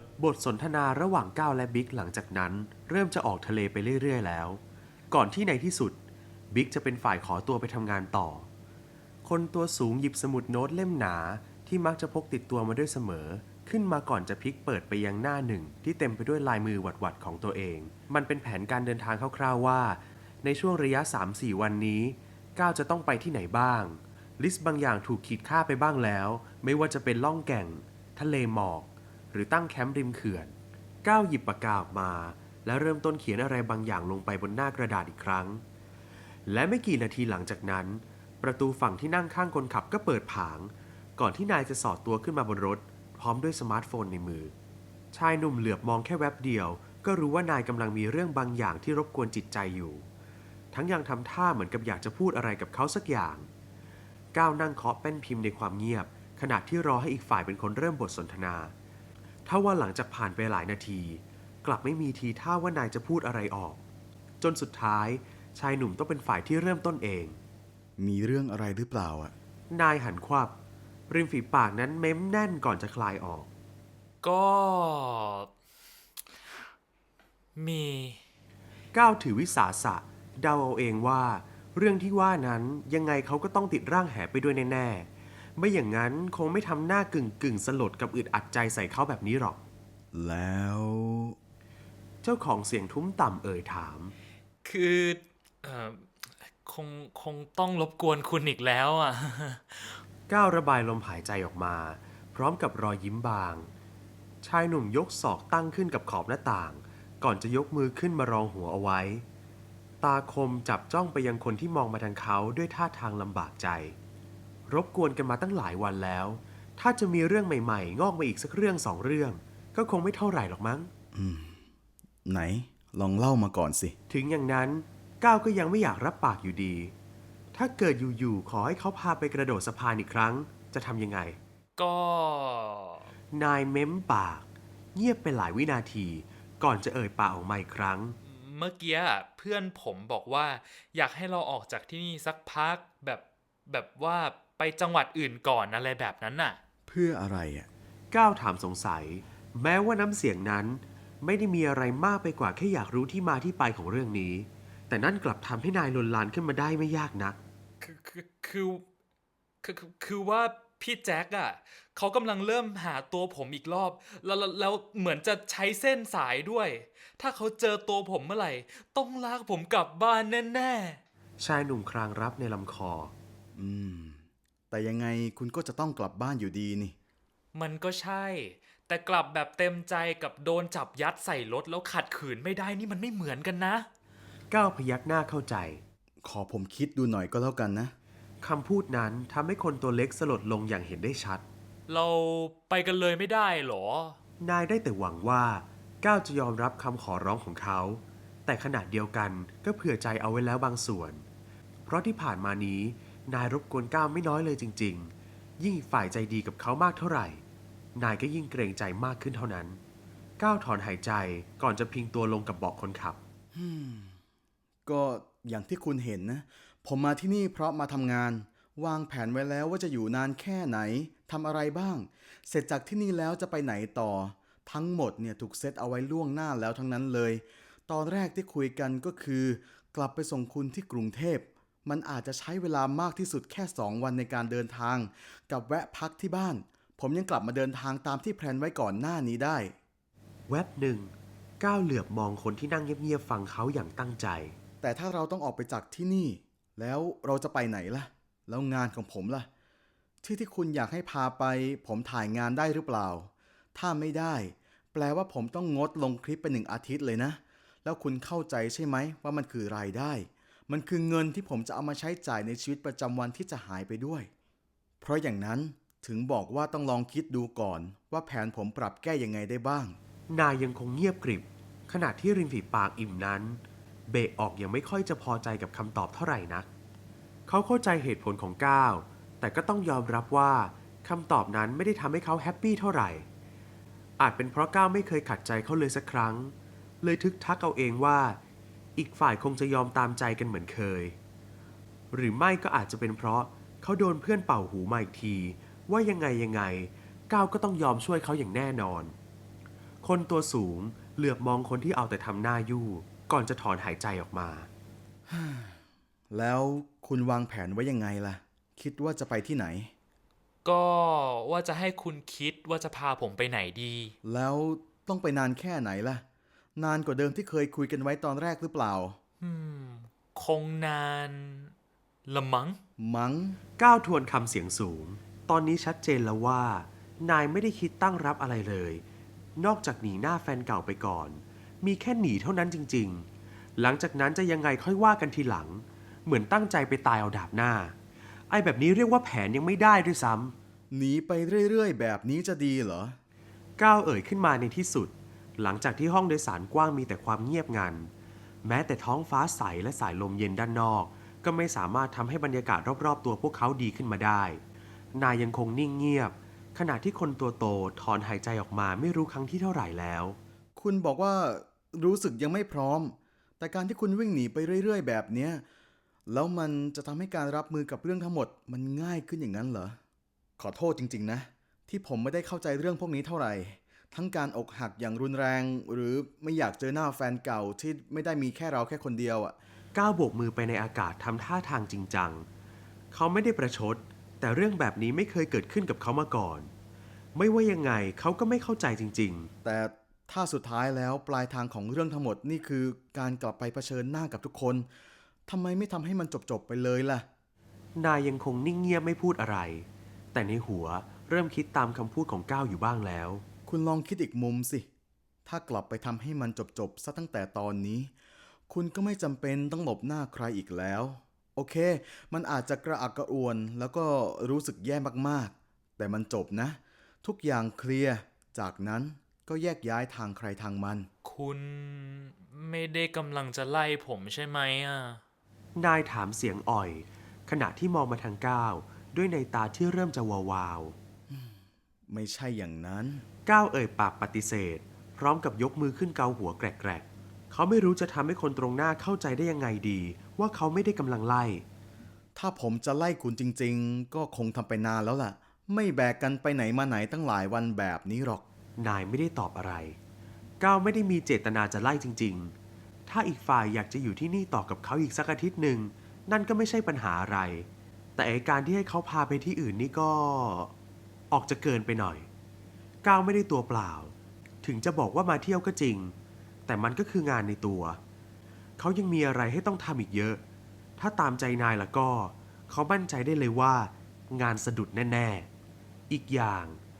บทสนทนาระหว่างก้าวและบิ๊กหลังจากนั้น เริ่มจะออกทะเลไปเรื่อย ๆ แล้ว ก่อนที่ในที่สุด บิ๊กจะเป็นฝ่ายขอตัวไปทำงานต่อ คนตัวสูงหยิบสมุดโน้ตเล่มหนาที่มักจะพกติดตัวมาด้วยเสมอ ขึ้นมาก่อนจะพลิกเปิดไปยังหน้าหนึ่ง ที่เต็มไปด้วยลายมือหวัดๆของตัวเอง มันเป็นแผนการเดินทางคร่าวๆว่า ในช่วงระยะ 3-4 วันนี้ก้าวจะต้องไปที่ไหนบ้าง ลิสต์บางอย่างถูกขีดค่าไปบ้างแล้ว ไม่ว่าจะเป็นล่องแก่ง ทะเลหมอก หรือตั้งแคมป์ริมเขื่อนก้าวหยิบปากกาออกมา และเริ่มต้นเขียนอะไรบางอย่างลงไปบนหน้ากระดาษอีกครั้ง และไม่กี่นาทีหลังจากนั้น ประตูฝั่งที่นั่งข้างคนขับก็เปิดผาง ก่อนที่นายจะสอดตัวขึ้นมาบนรถ ร้อมด้วยสมาร์ทโฟนในมือ ชายหนุ่มเหลือบมองแค่แวบเดียว ก็รู้ว่านายกำลังมีเรื่องบางอย่างที่รบกวนจิตใจอยู่ ทั้งยังทำท่าเหมือนกับอยากจะพูดอะไรกับเขาสักอย่าง ก้าวนั่งเคาะแป้นพิมพ์ในความเงียบ ขณะที่รอให้อีกฝ่ายเป็นคนเริ่มบทสนทนาถ้าว่าหลังจากผ่านไปหลายนาที กลับไม่มีทีท่าว่านายจะพูดอะไรออก จนสุดท้าย ชายหนุ่มต้องเป็นฝ่ายที่เริ่มต้นเอง มีเรื่องอะไรหรือเปล่าอะ นายหันควับ ริมฝีปากนั้นเม้มแน่นก่อนจะคลายออก ก็ มี ก้าวถือวิสาสะเดาเอาเองว่า เรื่องที่ว่านั้นยังไงเขาก็ต้องติดร่างแหไปด้วยแน่ๆ ไม่อย่างนั้นคงไม่ทำหน้ากึ่งกึ่งๆสลดกับอึดอัดใจใส่เขาแบบนี้หรอก แล้ว เจ้าของเสียงทุ้มต่ำเอ่ยถาม คือเอ่อคงคงต้องรบกวนคุณอีกแล้วอะ ก้าวระบายลมหายใจออกมา พร้อมกับรอยยิ้มบาง ชายหนุ่มยกศอกตั้งขึ้นกับขอบหน้าต่าง ก่อนจะยกมือขึ้นมารองหัวเอาไว้ ตาคมจับจ้องไปยังคนที่มองมาทางเขาด้วยท่าทางลำบากใจ รบกวนกันมาตั้งหลายวันแล้ว ถ้าจะมีเรื่องใหม่ ๆ งอกมาอีกสักเรื่องสองเรื่อง ก็คงไม่เท่าไหร่หรอกมั้งไหน ลองเล่ามาก่อนสิ ถึงอย่างนั้นก้าวก็ยังไม่อยากรับปากอยู่ดี ถ้าเกิดอยู่ๆขอให้เขาพาไปกระโดดสะพานอีกครั้ง จะทำยังไง ก็ นายเม้มปาก เงียบไปหลายวินาที ก่อนจะเอ่ยปากออกมาอีกครั้ง เมื่อกี้เพื่อนผมบอกว่า อยากให้เราออกจากที่นี่สักพักแบบแบบว่าไปจังหวัดอื่นก่อนอะไรแบบนั้นน่ะ เพื่ออะไรอะ ก้าวถามสงสัย แม้ว่าน้ำเสียงนั้น ไม่ได้มีอะไรมากไปกว่าแค่อยากรู้ที่มาที่ไปของเรื่องนี้ แต่นั่นกลับทำให้นายลนลานขึ้นมาได้ไม่ยากนัก คือคือคือคือคือคือว่าพี่แจ็คอะเขากำลังเริ่มหาตัวผมอีกรอบแล้วแล้วแล้วเหมือนจะใช้เส้นสายด้วย ถ้าเขาเจอตัวผมเมื่อไหร่ ต้องลากผมกลับบ้านแน่ชายหนุ่มครางรับในลำคอ อืม แต่ยังไงคุณก็จะต้องกลับบ้านอยู่ดีนี่ๆมันก็ใช่ แต่กลับแบบเต็มใจกับโดนจับยัดใส่รถแล้วขัดขืนไม่ได้นี่มันไม่เหมือนกันนะ ก้าวพยักหน้าเข้าใจ ขอผมคิดดูหน่อยก็แล้วกันนะ คำพูดนั้นทำให้คนตัวเล็กสลดลงอย่างเห็นได้ชัด เราไปกันเลยไม่ได้เหรอ นายได้แต่หวังว่าก้าวจะยอมรับคำขอร้องของเขา แต่ขณะเดียวกันก็เผื่อใจเอาไว้แล้วบางส่วน เพราะที่ผ่านมานี้ นายรบกวนก้าวไม่น้อยเลยจริง ๆ ยิ่งอีกฝ่ายใจดีกับเขามากเท่าไหร่ นายก็ยิ่งเกรงใจมากขึ้นเท่านั้น ก้าวถอนหายใจก่อนจะพิงตัวลงกับเบาะคนขับ ก็ อย่างที่คุณเห็นนะ ผมมาที่นี่เพราะมาทำงาน วางแผนไว้แล้วว่าจะอยู่นานแค่ไหนทำอะไรบ้าง เสร็จจากที่นี่แล้วจะไปไหนต่อ ทั้งหมดเนี่ยถูกเซตเอาไว้ล่วงหน้าแล้วทั้งนั้นเลย ตอนแรกที่คุยกันก็คือ กลับไปส่งคุณที่กรุงเทพมันอาจจะใช้เวลามากที่สุดแค่ 2 วันในการเดินทาง กับแวะพักที่บ้าน ผมยังกลับมาเดินทางตามที่แพลนไว้ก่อนหน้านี้ได้ แวบหนึ่งก้าวเหลือบมองคนที่นั่งเงียบๆฟังเขาอย่างตั้งใจ แต่ถ้าเราต้องออกไปจากที่นี่ แล้วเราจะไปไหนล่ะ แล้วงานของผมล่ะ ที่ที่คุณอยากให้พาไป ผมถ่ายงานได้หรือเปล่า ถ้าไม่ได้ แปลว่าผมต้องงดลงคลิปไปหนึ่งอาทิตย์เลยนะ แล้วคุณเข้าใจใช่ไหมว่ามันคือรายได้ มันคือเงินที่ผมจะเอามาใช้จ่ายในชีวิตประจำวันที่จะหายไปด้วย เพราะอย่างนั้นถึงบอกว่าต้องลองคิดดูก่อน ว่าแผนผมปรับแก้ยังไงได้บ้าง นายยังคงเงียบกริบ ขณะที่ริมฝีปากอิ่มนั้น เบะออกยังไม่ค่อยจะพอใจกับคำตอบเท่าไหร่นัก เขาเข้าใจเหตุผลของก้าวแต่ก็ต้องยอมรับว่าคำตอบนั้นไม่ได้ทำให้เขาแฮปปี้เท่าไหร่ อาจเป็นเพราะก้าวไม่เคยขัดใจเขาเลยสักครั้ง เลยทึกทักเอาเองว่า อีกฝ่ายคงจะยอมตามใจกันเหมือนเคย หรือไม่ก็อาจจะเป็นเพราะเขาโดนเพื่อนเป่าหูมาอีกที ว่ายังไงยังไงก้าวก็ต้องยอมช่วยเขาอย่างแน่นอน คนตัวสูงเหลือบมองคนที่เอาแต่ทำหน้ายู่ ก่อนจะถอนหายใจออกมา แล้วคุณวางแผนไว้ยังไงล่ะ คิดว่าจะไปที่ไหน ก็ว่าจะให้คุณคิดว่าจะพาผมไปไหนดี แล้วต้องไปนานแค่ไหนล่ะ นานกว่าเดิมที่เคยคุยกันไว้ตอนแรกหรือเปล่า อืม คงนาน ละมั้ง มัง้งก้าวทวนคำเสียงสูง ตอนนี้ชัดเจนแล้วว่า นายไม่ได้คิดตั้งรับอะไรเลย นอกจากหนีหน้าแฟนเก่าไปก่อน มีแค่หนีเท่านั้นจริง ๆ หลังจากนั้นจะยังไงค่อยว่ากันทีหลัง เหมือนตั้งใจไปตายเอาดาบหน้า ไอ้แบบนี้เรียกว่าแผนยังไม่ได้ด้วยซ้ำหนีไปเรื่อยๆ แบบนี้จะดีเหรอก้าวเอ่ยขึ้นมาในที่สุด หลังจากที่ห้องโดยสารกว้างมีแต่ความเงียบงัน แม้แต่ท้องฟ้าใสและสายลมเย็นด้านนอก ก็ไม่สามารถทำให้บรรยากาศรอบๆ ตัวพวกเขาดีขึ้นมาได้ นายยังคงนิ่งเงียบ ขณะที่คนตัวโตถอนหายใจออกมาไม่รู้ครั้งที่เท่าไหร่แล้ว คุณบอกว่า รู้สึกยังไม่พร้อม แต่การที่คุณวิ่งหนีไปเรื่อย ๆ แบบเนี้ยแล้วมันจะทำให้การรับมือกับเรื่องทั้งหมด มันง่ายขึ้นอย่างนั้นเหรอ ขอโทษจริง ๆ นะ ที่ผมไม่ได้เข้าใจเรื่องพวกนี้เท่าไหร่ ทั้งการอกหักอย่างรุนแรง หรือไม่อยากเจอหน้าแฟนเก่าที่ไม่ได้มีแค่เราแค่คนเดียวอะก้าวโบกมือไปในอากาศทำท่าทางจริงจัง เขาไม่ได้ประชด แต่เรื่องแบบนี้ไม่เคยเกิดขึ้นกับเขามาก่อน ไม่ว่ายังไงเขาก็ไม่เข้าใจจริง ๆ แต่ ถ้าสุดท้ายแล้วปลายทางของเรื่องทั้งหมดนี่คือการกลับไปเผชิญหน้ากับทุกคนทำไมไม่ทำให้มันจบๆไปเลยล่ะๆนายยังคงนิ่งเงียบไม่พูดอะไร แต่ในหัวเริ่มคิดตามคำพูดของก้าวอยู่บ้างแล้ว คุณลองคิดอีกมุมสิ ถ้ากลับไปทำให้มันจบๆซะตั้งแต่ตอนนี้ คุณก็ไม่จำเป็นต้องหลบหน้าใครอีกแล้ว โอเค มันอาจจะกระอักกระอ่วน แล้วก็รู้สึกแย่มากๆ แต่มันจบนะ ทุกอย่างเคลียร์ จากนั้น ก็แยกย้ายทางใครทางมัน คุณไม่ได้กำลังจะไล่ผมใช่ไหมอะ นายถามเสียงอ่อย ขณะที่มองมาทางก้าวด้วยในตาที่เริ่มจะวาวๆไม่ใช่อย่างนั้น ก้าวเอ่ยปากปฏิเสธ พร้อมกับยกมือขึ้นเกาหัวแกรกๆเขาไม่รู้จะทำให้คนตรงหน้าเข้าใจได้ยังไงดี ว่าเขาไม่ได้กำลังไล่ ถ้าผมจะไล่คุณจริง ๆ ก็คงทำไปนานแล้วล่ะ ไม่แบกกันไปไหนมาไหนตั้งหลายวันแบบนี้หรอก นายไม่ได้ตอบอะไรก้าวไม่ได้มีเจตนาจะไล่จริง ๆ ถ้าอีกฝ่ายอยากจะอยู่ที่นี่ต่อกับเขาอีกสักอาทิตย์หนึ่งนั่นก็ไม่ใช่ปัญหาอะไร แต่ไอการที่ให้เขาพาไปที่อื่นนี่ก็ ออกจะเกินไปหน่อย ก้าวไม่ได้ตัวเปล่า ถึงจะบอกว่ามาเที่ยวก็จริง แต่มันก็คืองานในตัว เขายังมีอะไรให้ต้องทำอีกเยอะ ถ้าตามใจนายล้วก็ เขามั่นใจได้เลยว่า งานสะดุดแน่ ๆ อีกอย่าง